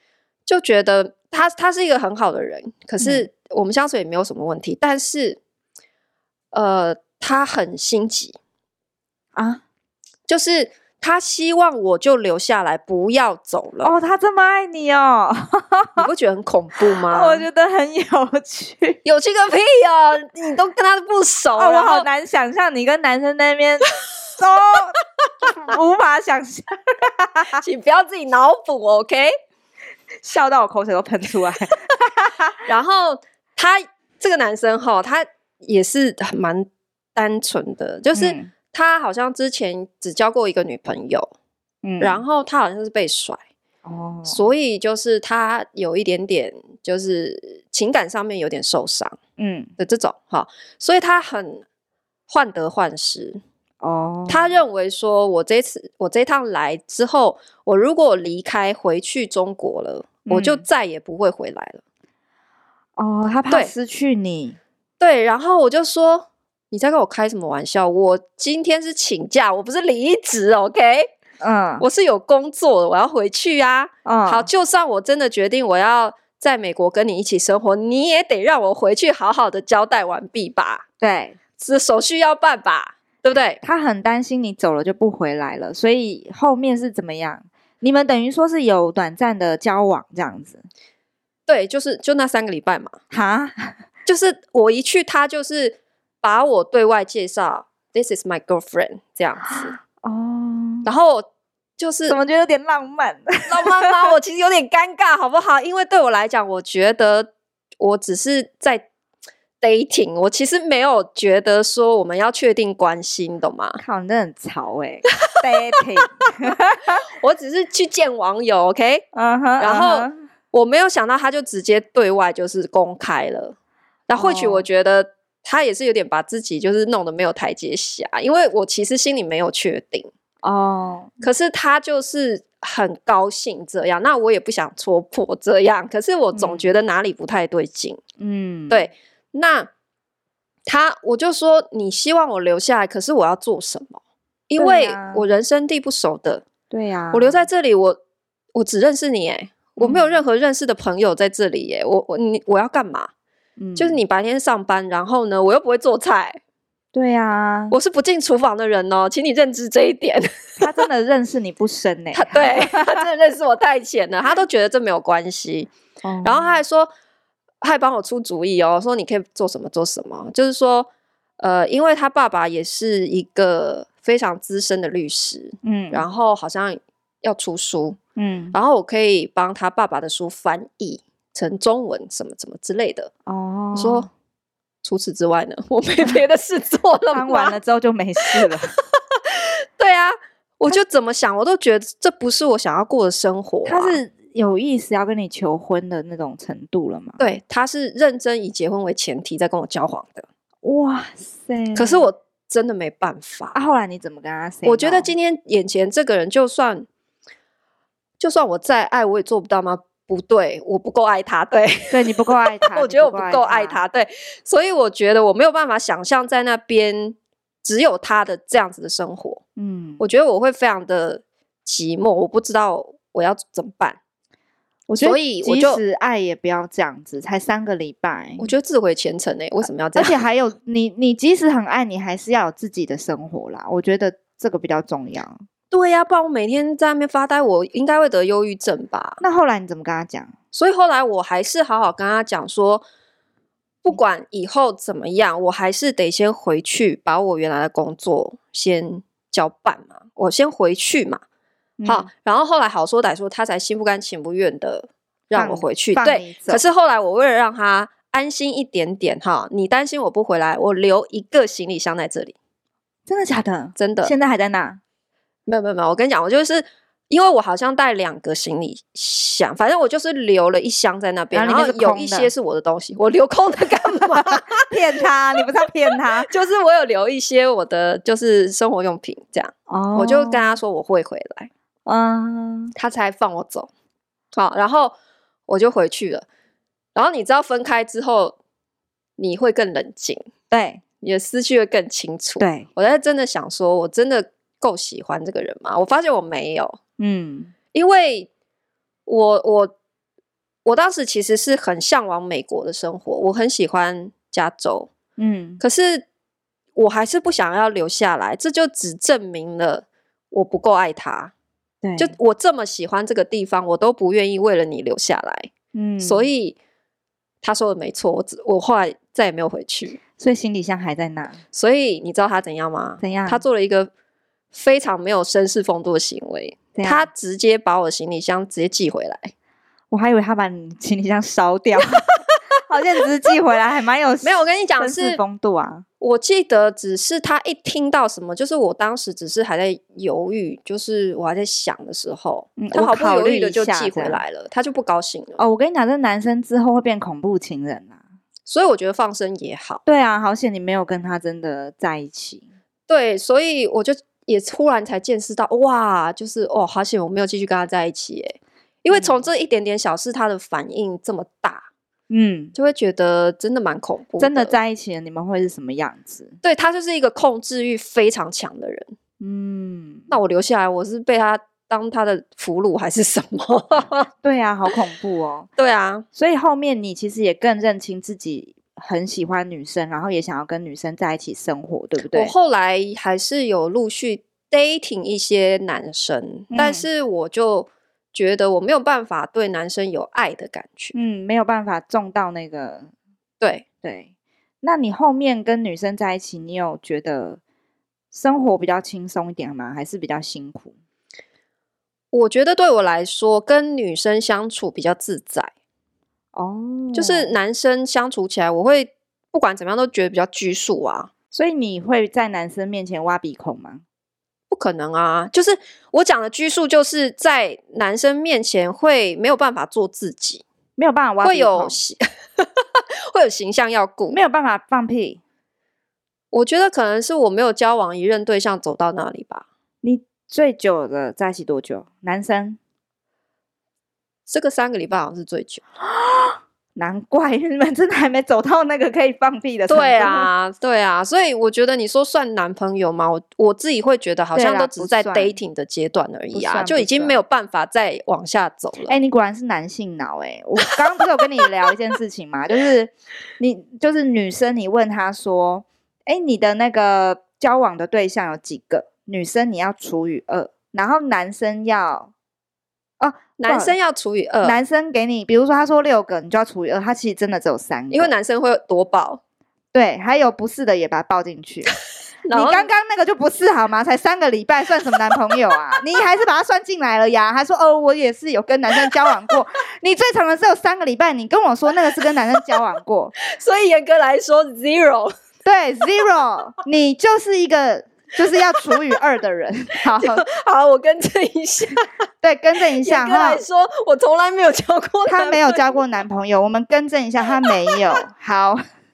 就觉得他他是一个很好的人，可嗯是我们相处也没有什么问题，但是呃，他很心急，啊，就是他希望我就留下来，不要走了。哦，他这么爱你哦，你不觉得很恐 怖吗？我觉得很有趣。有这个屁哦！你都跟他不熟，哦，我然后好难想象你跟男生那 边都无法想象，请不要自己脑补，OK？笑到我口水都喷 出来。 然后他这个男生哈，他也是蛮单纯的，就是嗯他好像之前只交过一个女朋友，嗯然后他好像是被甩，哦，所以就是他有一点点就是情感上面有点受伤嗯，的这种哈，所以他很患得患失。哦，他认为说，我这次我这趟来之后，我如果离开回去中国了，我就嗯再也不会回来了。哦，他怕对失去你，对，然后我就说你在跟我开什么玩笑？我今天是请假，我不是离职，OK？嗯，我是有工作的，我要回去啊。嗯好，就算我真的决定我要在美国跟你一起生活，你也得让我回去好好的交代完毕吧，对。这手续要办吧，对不对？他很担心你走了就不回来了，所以后面是怎么样？你们等于说是有短暂的交往这样子，对，就是就那三个礼拜嘛，哈？就是我一去，他就是把我对外介绍，This is my girlfriend 这样子， 哦，然后就是 怎么觉得有点浪漫？ 老妈妈，我其实有点尴尬，好不好？因为对我来讲，我觉得我只是在 dating，我其实没有觉得说我们要确定关系，你懂吗？靠，你真的很潮 哎、欸、，dating，我只是去见网友，OK？嗯哼，然后嗯哼我没有想到他就直接对外就是公开了，那或许哦我觉得他也是有点把自己就是弄得没有台阶下，因为我其实心里没有确定，哦，可是他就是很高兴这样，那我也不想戳破这样，可是我总嗯觉得哪里不太对劲。嗯，对那他我就说你希望我留下来，可是我要做什么？因对为呀我人生地不熟的，对呀、我留在这里，我我只认识你，哎，我没有嗯任何认识的朋友在这里，耶，我我你我要干嘛？嗯就是，你白天上班，然后呢，我又不会做菜，对呀、我是不进厨房的人哦，请你认知这一点。 他真的认识你不深呢、他对他真的认识我太浅了，他都觉得这没有关系。哦然后他还说，他还帮我出主意哦，说你可以做什么做什么，就是说，呃，因为他爸爸也是一个非常资深的律师，嗯，然后好像要出书，嗯，然后我可以帮他爸爸的书翻译成中文，什么什么之类的。哦，我说，除此之外呢， 我没别的事做了翻完吗？了之后就没 事了。对啊，我就怎么想，我都觉得这不是我想要过的生活啊、他是有意思要跟你求婚的那种程度了吗？对，他是认真以结婚为前提在跟我交往的，哇塞！可是我真的没办法。啊，后来你怎么跟他 say？我觉得 no？今天眼前这个人，就算就算我再爱，我也做不到吗？不对，我不够爱他。对，对你不够爱他， 我你觉得我不够爱爱。他。对，所以我觉得我没有办法想象在那边只有他的这样子的生活。嗯，我我觉得我会非常的寂寞，我不知道我要怎么办。我觉得所以我即就使爱也不要这样子，才三个礼拜。我觉得自毁前程欸呢、为什么要这而样？且还有你，你即使很爱你，还是要有自己的生活啦。我觉得这个比较重要。对呀、不然我每天在那边发呆，我应该会得忧郁症吧？那后来你怎么跟他讲？所以后来我还是好好跟他讲说，不嗯管以后怎么样，我还是得先回去把我原来的工作先交办嘛，我先回去嘛。好嗯，，然后后来好说歹说，他才心不甘情不愿的让我放回去。放对你，走可是后来我为了让他安心一点点哈，你担心我不回来，我留一个行李箱在这里，真的假的？真的。现在还在那？没有没有没有，我跟你讲，我就是因为我好像带两个行李箱，反正我就是留了一箱在那边，然然后后里面是有空一的些是我的东西，我留空的干嘛？ 骗他？你不是要骗 他？就是我有留一些我的就是生活用品，这样、哦我就跟他说我会回来，嗯，他才放我走。好，然后我就回去了。然后你知道分开之后，你会更冷静，对你的思绪会更清楚。对，我在真的想说，我真的够喜欢这个人吗？我发现我没有，嗯因为我我我当时其实是很向往美国的生活，我很喜欢加州，嗯，可是我还是不想要留下来，这就只证明了我不够爱他。对，就我这么喜欢这个地方，我都不愿意为了你留下来，嗯，所以他说的没错，我只我后来再也没有回去。所以行李箱还在那，所以你知道他怎样吗？怎样他做了一个非常没有绅士风度的行为，怎样他直接把我的行李箱直接寄回来。我还以为他把你行李箱 烧掉，好像只是寄回来，还蛮有没有，我跟你讲绅士是，风度啊。我记得只是他一听到什么，就是我当时只是还在犹豫，就是我还在想的时候，嗯他我毫不考犹虑豫的一就下寄这回样来了，他就不高兴了。哦，我跟你讲，这男生之后会变恐怖情人啊。所以我觉得放生也好，对啊，好险你没有跟他真的在一起。对，所以我就也突然才见识到，哇，就是哦，好险我没有继续跟他在一起，哎，因为从嗯这一点点小事，他的反应这么大，嗯，就会觉得真的蛮恐怖，真的。在一起了，你们会是什么样子？对他就是一个控制欲非常强的人，嗯，那我留下来，我是被他当他的俘虏还是什么？ 对啊，好恐怖哦。对啊，所以后面你其实也更认清自己很喜欢女生，然后也想要跟女生在一起生活，对不对我？后来还是有陆续 dating 一些男生，但嗯是我就觉得我没有办法对男生有爱的感觉。嗯，没有办法中到那个对，对。那你后面跟女生在一起，你有觉得生活比较轻松一点吗？还是比较辛苦？我觉得对我来说，跟女生相处比较自在，哦，就是男生相处起来，我会不管怎么样都觉得比较拘束啊。所以你会在男生面前挖鼻孔吗？不可能啊！就是我讲的拘束，就是在男生面前会没有办法做自己，没有办法挖鼻孔，会有形 会有形象要顾没。有办法放屁。我觉得可能是我没有交往一任对象走到那里吧。你最久的在一起多久？男生？这个三个礼拜好像是最久。难怪 你们真的还没走到那个可以放屁的程度。对，啊， 对啊，所以我觉得你说算男朋友吗？我我自己会觉得好对像啦都只不是在算 dating 的阶段而不已啊，算就不已经没算有办法再往下走了。哎、你果然是男性脑哎、我刚刚不是有跟你聊一件事情嘛，就是你就是女生，你问她说，哎、你的那个交往的对象有几个？女生你要除以二，然后男生要。哦，男生要除以二，男生给你，比如说他说六个，你就要除以二，他其实真的只有三个，因为男生会多报。对，还有不是的也把它报进去。你然后刚刚那个就不是好吗？才三个礼拜，算什么男朋友 啊？你还是把他算进来了呀？还说哦，我也是有跟男生交往过。你最长的只有三个礼拜，你跟我说那个是跟男生交往过， 所以严格来说，zero 对，zero，你就是一个就是要除以二的人。 好，好，我跟正一下，对，更正一下严格哈来，说，我从来没有交过她男没有朋友交过男朋友，我们更正一下，她没有。好，